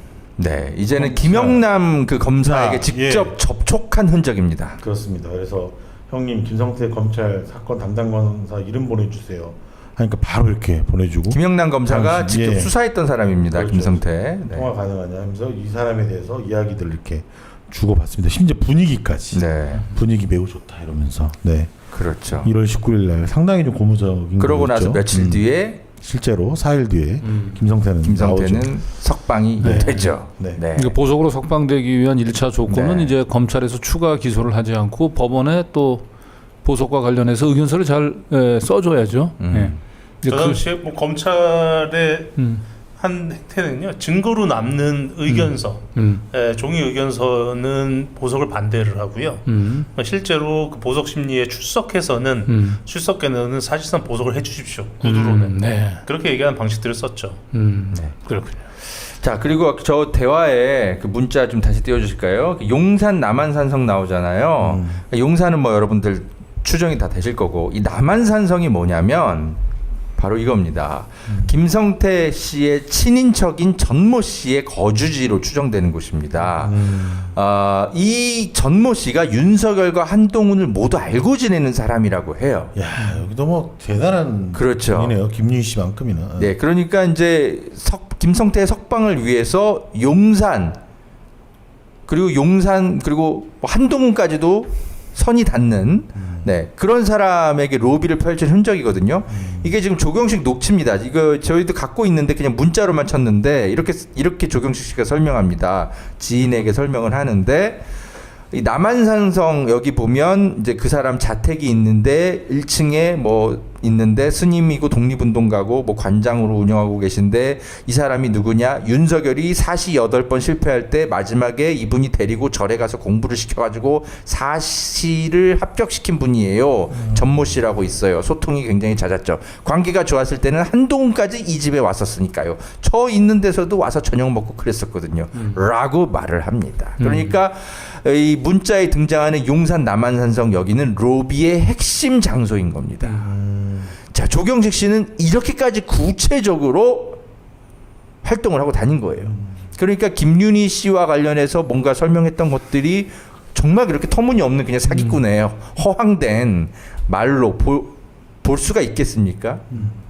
네. 이제는 김영남 그 검사에게 아, 직접 예. 접촉한 흔적입니다. 그렇습니다. 그래서 형님 김성태 검찰 사건 담당 검사 이름 보내주세요. 하니까 바로 이렇게 보내주고 김영남 검사가 당시, 직접 예. 수사했던 사람입니다. 그렇죠. 김성태. 네. 통화 가능하냐 하면서 이 사람에 대해서 이야기들을 이렇게 주고받습니다. 심지어 분위기까지 네. 분위기 매우 좋다 이러면서 네 그렇죠. 1월 19일 날 상당히 좀 고무적인 그러고 나서. 며칠 음, 뒤에 실제로 4일 뒤에 김성태는 김성태는 나오죠. 석방이 네. 되죠. 네. 네. 그러니까 보석으로 석방되기 위한 일차 조건은 네. 이제 검찰에서 추가 기소를 하지 않고 법원에 또 보석과 관련해서 의견서를 잘 에, 써줘야죠. 음. 예. 그- 당시에 뭐 검찰의 음, 한 행태는요 증거로 남는 의견서, 음, 에, 종이 의견서는 보석을 반대를 하고요. 음, 실제로 그 보석 심리에 출석해서는 음. 출석에는 사실상 보석을 해주십시오 구두로는 음, 네. 그렇게 얘기하는 방식들을 썼죠. 음, 네. 그렇군요. 자 그리고 저 대화에 그 문자 좀 다시 띄워주실까요? 그 용산 남한산성 나오잖아요. 음. 그러니까 용산은 뭐 여러분들 추정이 다 되실 거고 이 남한산성이 뭐냐면 바로 이겁니다. 김성태 씨의 친인척인 전모 씨의 거주지로 추정되는 곳입니다. 음. 아, 이 전모 씨가 윤석열과 한동훈을 모두 알고 지내는 사람이라고 해요. 야 여기도 뭐 대단한 그렇죠. 분이네요. 김유희 씨만큼이나. 네, 그러니까 이제 석, 김성태의 석방을 위해서 용산 그리고 용산 그리고 뭐 한동훈까지도 선이 닿는 네 그런 사람에게 로비를 펼친 흔적이거든요. 이게 지금 조경식 녹취입니다. 이거 저희도 갖고 있는데 그냥 문자로만 쳤는데 이렇게 이렇게 조경식 씨가 설명합니다. 지인에게 설명을 하는데 이 남한산성 여기 보면 이제 그 사람 자택이 있는데 1층에 뭐 있는데 스님이고 독립운동가고 뭐 관장으로 운영하고 계신데 이 사람이 누구냐? 윤석열이 사시 8번 실패할 때 마지막에 이분이 데리고 절에 가서 공부를 시켜가지고 사시를 합격시킨 분이에요. 전모 씨라고 있어요. 소통이 굉장히 잦았죠. 관계가 좋았을 때는 한동훈까지 이 집에 왔었으니까요. 저 있는 데서도 와서 저녁 먹고 그랬었거든요. 라고 말을 합니다. 그러니까 이 문자에 등장하는 용산 남한산성 여기는 로비의 핵심 장소인 겁니다. 자, 조경식 씨는 이렇게까지 구체적으로 활동을 하고 다닌 거예요. 그러니까 김윤희 씨와 관련해서 뭔가 설명했던 것들이 정말 그렇게 터무니없는 그냥 사기꾼이에요. 음. 허황된 말로 보, 볼 수가 있겠습니까? 음.